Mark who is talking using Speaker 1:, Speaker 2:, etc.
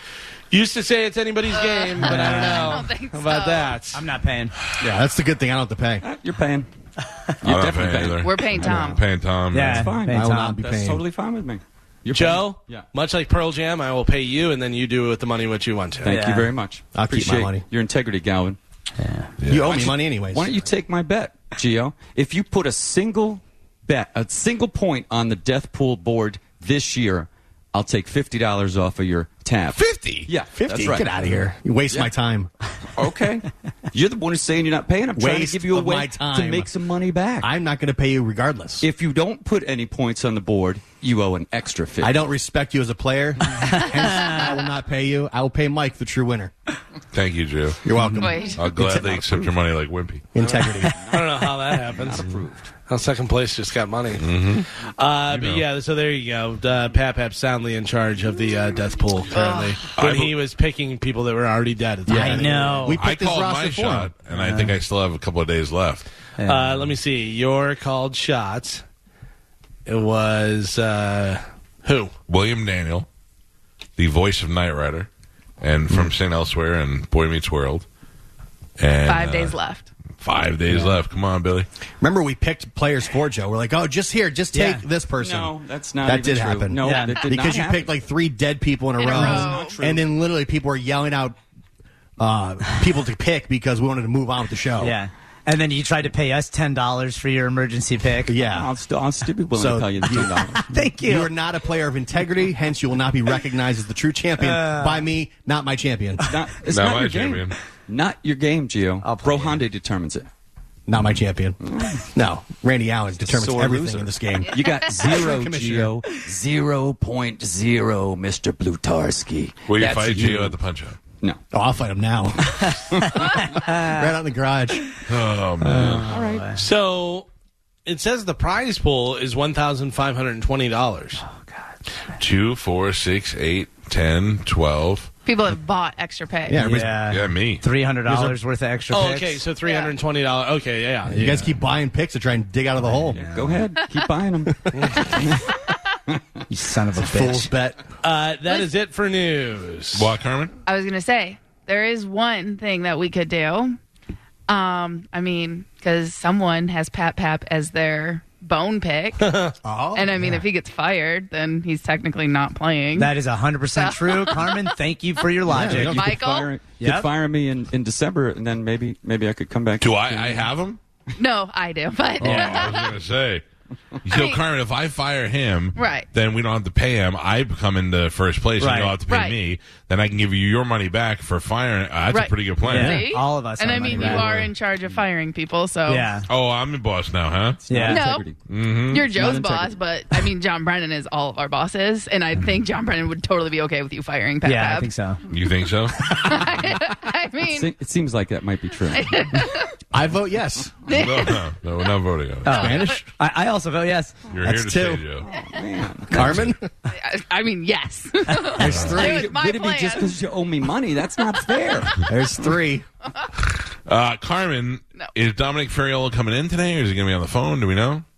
Speaker 1: Used to say it's anybody's game, but I don't know
Speaker 2: I don't think
Speaker 1: about
Speaker 2: so.
Speaker 1: that.
Speaker 3: I'm not paying.
Speaker 4: Yeah, that's the good thing. I don't have to pay.
Speaker 5: You're paying.
Speaker 6: I don't
Speaker 5: definitely
Speaker 6: pay
Speaker 5: pay.
Speaker 6: either.
Speaker 2: We're paying
Speaker 6: I'm
Speaker 2: Tom.
Speaker 6: paying Tom.
Speaker 3: Yeah.
Speaker 6: That's
Speaker 5: Fine.
Speaker 4: I will
Speaker 3: Tom.
Speaker 4: not be
Speaker 5: That's
Speaker 4: paying.
Speaker 5: totally fine with me. You're
Speaker 1: Joe,
Speaker 5: paying. Yeah.
Speaker 1: much like Pearl Jam, I will pay you, and then you do with the money what you want to.
Speaker 5: Thank you
Speaker 3: Yeah.
Speaker 5: very much.
Speaker 4: I'll keep my
Speaker 5: Appreciate
Speaker 4: money.
Speaker 5: Your integrity, Gowan.
Speaker 4: You owe me
Speaker 5: you-
Speaker 4: money anyways.
Speaker 5: Why don't you take my bet, Gio? If you put a single bet, a single point on the death pool board this year, I'll take fifty dollars off of your tab.
Speaker 6: 50?
Speaker 5: Yeah,
Speaker 4: 50?
Speaker 5: That's right.
Speaker 4: Get out of here. You waste my time.
Speaker 5: Okay, you're the one who's saying you're not paying. I'm trying to
Speaker 4: Waste
Speaker 5: give you a
Speaker 4: of
Speaker 5: way
Speaker 4: my
Speaker 5: to
Speaker 4: time.
Speaker 5: make some money back.
Speaker 4: I'm not going to pay you regardless.
Speaker 5: if you don't put any points on the board, you owe an extra fifty.
Speaker 4: I don't respect you as a player. Hence, I will not pay you. I will pay Mike, the true winner.
Speaker 6: Thank you, Joe.
Speaker 4: You're welcome.
Speaker 2: Wait.
Speaker 6: I'll gladly accept your money like Wimpy.
Speaker 4: Integrity.
Speaker 1: I don't know how that happens. How second place just got money. Uh, but yeah, so there you go. Uh, Pap Pap's soundly in charge of the uh, death pool currently. when
Speaker 6: I
Speaker 1: he was picking people that were already dead at the
Speaker 3: I
Speaker 1: time.
Speaker 3: know.
Speaker 4: We
Speaker 6: I
Speaker 4: picked this
Speaker 6: called
Speaker 4: roster
Speaker 6: my
Speaker 4: for him.
Speaker 6: shot, and I think I still have a couple of days left.
Speaker 1: Uh, let me see. Your called shots. It was uh, who?
Speaker 6: William Daniel, the voice of Knight Rider, and from St. Elsewhere and Boy Meets World. And,
Speaker 2: Five
Speaker 6: uh,
Speaker 2: days left.
Speaker 6: Five days left. Come on, Billy.
Speaker 4: Remember, we picked players for Joe. We're like, oh, just here, just take
Speaker 3: Yeah.
Speaker 4: this person.
Speaker 5: No, that's not.
Speaker 4: that
Speaker 5: even
Speaker 4: did
Speaker 5: true.
Speaker 4: happen.
Speaker 5: No,
Speaker 3: Yeah.
Speaker 5: that did
Speaker 4: because
Speaker 5: not
Speaker 4: you
Speaker 5: happen.
Speaker 4: picked like three dead people in a
Speaker 2: In a
Speaker 4: row,
Speaker 2: row. Not true.
Speaker 4: and then literally people were yelling out uh, people to pick because we wanted to move on with the show.
Speaker 3: Yeah. And then you tried to pay us ten dollars for your emergency pick.
Speaker 4: yeah.
Speaker 5: I'll still, I'll still be willing
Speaker 4: So-
Speaker 5: to tell you the two dollars.
Speaker 3: Thank you.
Speaker 4: You are not a player of integrity, hence you will not be recognized as the true champion by me, not my champion,
Speaker 5: not, it's
Speaker 6: Not
Speaker 5: not,
Speaker 6: my
Speaker 5: your
Speaker 6: champion.
Speaker 5: game. Not your game, Gio.
Speaker 3: I'll play
Speaker 5: Bro Hyundai determines it.
Speaker 4: not my champion. No, Randy Allen determines
Speaker 5: Mm. Sore
Speaker 4: everything
Speaker 5: loser.
Speaker 4: in this game.
Speaker 5: You got zero,
Speaker 4: Commissioner.
Speaker 5: Geo. Zero point zero, Mister Blutarski.
Speaker 6: Will you
Speaker 5: That's
Speaker 6: fight
Speaker 5: you.
Speaker 6: Geo at the punch out?
Speaker 5: No.
Speaker 4: Oh, I'll fight him now. right out in the garage.
Speaker 6: Oh,
Speaker 1: All right. So it says the prize pool is one thousand five hundred and twenty dollars.
Speaker 6: Two, four, six, eight, ten, twelve.
Speaker 2: People have bought extra pay.
Speaker 6: yeah, me.
Speaker 3: Three hundred dollars worth of extra.
Speaker 1: Oh,
Speaker 3: picks.
Speaker 1: okay. So three hundred and twenty dollars. Okay, yeah.
Speaker 4: You guys keep buying picks to try and dig out of the hole.
Speaker 5: Go ahead. Keep buying them.
Speaker 4: you son of a
Speaker 1: bitch.
Speaker 4: Fool's bet.
Speaker 1: Uh, that is it for news.
Speaker 6: What, Carmen?
Speaker 2: I was going to say there is one thing that we could do. Um, I mean, because someone has Pat Pap as their bone pick,
Speaker 3: Oh,
Speaker 2: and I mean, if he gets fired, then he's technically not playing.
Speaker 3: That is hundred percent true, Carmen. Thank you for your logic,
Speaker 5: you could fire, you could
Speaker 3: Yep.
Speaker 5: fire me in, in December, and then maybe maybe I could come back.
Speaker 6: Do I, I have him?
Speaker 2: no, I do, but
Speaker 6: Oh, I was going to say. So,
Speaker 2: mean-
Speaker 6: Carmen, if I fire him,
Speaker 2: Right.
Speaker 6: then we don't have to pay him. I come in the first place, and
Speaker 3: Right.
Speaker 6: you'll have to pay
Speaker 2: Right.
Speaker 6: me. Then I can give you your money back for firing. Uh, that's
Speaker 2: Right.
Speaker 6: a pretty good plan.
Speaker 2: See?
Speaker 3: all of us
Speaker 2: And
Speaker 3: have
Speaker 2: I
Speaker 3: money
Speaker 2: mean, you
Speaker 3: back.
Speaker 2: are in charge of firing people, so
Speaker 6: Oh, I'm the boss now, huh?
Speaker 3: Yeah.
Speaker 2: No.
Speaker 1: Hmm.
Speaker 6: Mhm.
Speaker 2: You're
Speaker 6: Not
Speaker 2: Joe's boss,
Speaker 6: integrity.
Speaker 2: but I mean, John Brennan is all of our bosses, and I think John Brennan would totally be okay with you firing Pat Pab.
Speaker 3: so.
Speaker 6: You think so?
Speaker 2: I
Speaker 5: It
Speaker 2: mean,
Speaker 5: se- it seems like that might be true.
Speaker 4: I vote yes.
Speaker 6: no, no, no, we're not voting on it.
Speaker 4: Spanish?
Speaker 3: I, I also vote yes.
Speaker 6: You're
Speaker 3: That's
Speaker 6: here to
Speaker 3: two.
Speaker 6: say, Joe.
Speaker 4: Carmen?
Speaker 2: I, I mean, yes. There's
Speaker 5: three.
Speaker 2: It was my
Speaker 5: Would it be
Speaker 2: plan.
Speaker 5: just because you owe me money? That's not fair.
Speaker 4: There's three.
Speaker 6: Uh, Carmen, is Dominic Ferriola coming in today, or is he going to be on the phone? Do we know?